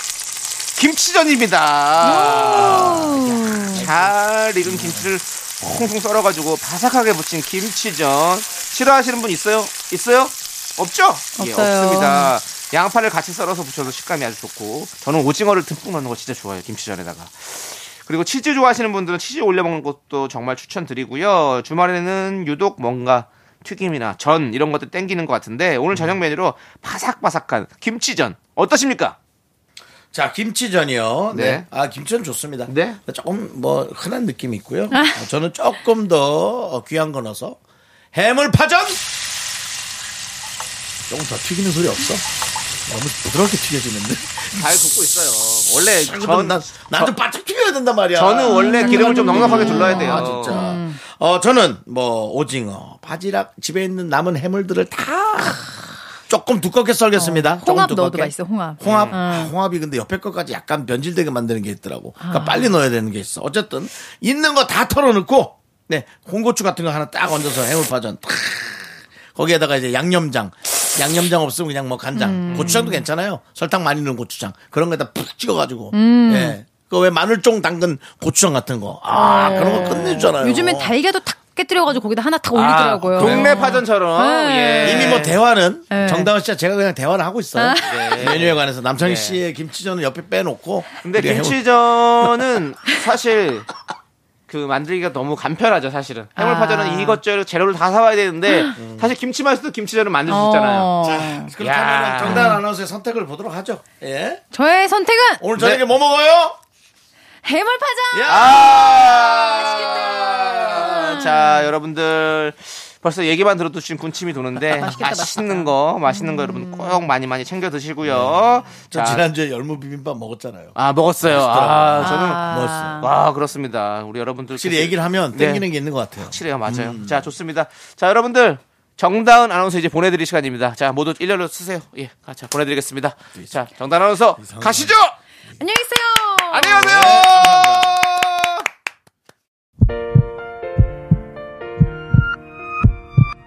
김치전입니다. 잘 익은 김치를 콩콩 썰어가지고 바삭하게 부친 김치전. 싫어하시는 분 있어요? 있어요? 없죠? 예, 없어요. 없습니다. 양파를 같이 썰어서 부쳐서 식감이 아주 좋고 저는 오징어를 듬뿍 넣는 거 진짜 좋아해요. 김치전에다가. 그리고 치즈 좋아하시는 분들은 치즈 올려 먹는 것도 정말 추천드리고요. 주말에는 유독 뭔가 튀김이나 전 이런 것도 땡기는 것 같은데 오늘 저녁 메뉴로 바삭바삭한 김치전 어떠십니까? 자, 김치전이요. 네. 네. 아, 김치전 좋습니다. 네. 조금 뭐 흔한 느낌이 있고요. 어, 저는 조금 더 어, 귀한 거 넣어서 해물파전! 조금 더 튀기는 소리 없어? 너무 부드럽게 튀겨지는데. 잘 굽고 있어요. 원래 전, 전 난, 난좀 바짝 튀겨야 된단 말이야. 음. 저는 원래 기름을 좀 넉넉하게 둘러야 돼요. 아, 진짜. 음. 어, 저는 뭐 오징어, 바지락, 집에 있는 남은 해물들을 다 조금 두껍게 썰겠습니다. 조금 아, 홍합 두껍게. 넣어도 맛있어 홍합. 네. 홍합, 아, 홍합이 근데 옆에 것까지 약간 변질되게 만드는 게 있더라고. 아. 그러니까 빨리 넣어야 되는 게 있어. 어쨌든 있는 거 다 털어놓고, 네, 홍고추 같은 거 하나 딱 얹어서 해물파전 탁. 거기에다가 이제 양념장, 양념장 없으면 그냥 뭐 간장, 음. 고추장도 괜찮아요. 설탕 많이 넣은 고추장 그런 거에다 푹 찍어가지고, 음. 예. 그 왜 마늘쫑 담근 고추장 같은 거, 아 그런 거 끝내주잖아요. 네. 요즘엔 달걀도 탁 깨뜨려가지고 거기다 하나 탁 올리더라고요. 동네 아, 파전처럼 네. 예. 이미 뭐 대화는 네. 아. 정다은 씨와 제가 그냥 대화를 하고 있어요. 네. 메뉴에 관해서 남창희 네. 씨의 김치전은 옆에 빼놓고. 근데 우리 해물- 김치전은 사실 그 만들기가 너무 간편하죠, 사실은. 해물파전은 아. 음. 이것저것 재료를 다 사와야 되는데 사실 김치만 있어도 김치전을 만들 수 있잖아요. 어. 그렇다면 야. 정다은 아나운서의 선택을 보도록 하죠. 예. 저의 선택은 오늘 저녁에 뭐 먹어요? 해물파전. 아, 아! 자, 여러분들. 벌써 얘기만 들어도 지금 군침이 도는데 아, 맛있겠다, 음. 맛있는 거, 맛있는 거 여러분 꼭 많이 많이 챙겨 드시고요. 저 자, 네. 지난주에 열무 비빔밥 먹었잖아요. 아 먹었어요. 아, 저는 먹었어요. 와 그렇습니다. 우리 여러분들 확실히 얘기를 하면 네. 땡기는 게 있는 것 같아요. 확실해요. 맞아요. 자, 좋습니다. 자, 여러분들. 정다은 아나운서 이제 보내드릴 시간입니다. 자, 모두 일렬로 쓰세요. 예, 가- 자, 보내드리겠습니다. 자, 정다은 아나운서 가시죠! 안녕히 계세요. 안녕히 가세요!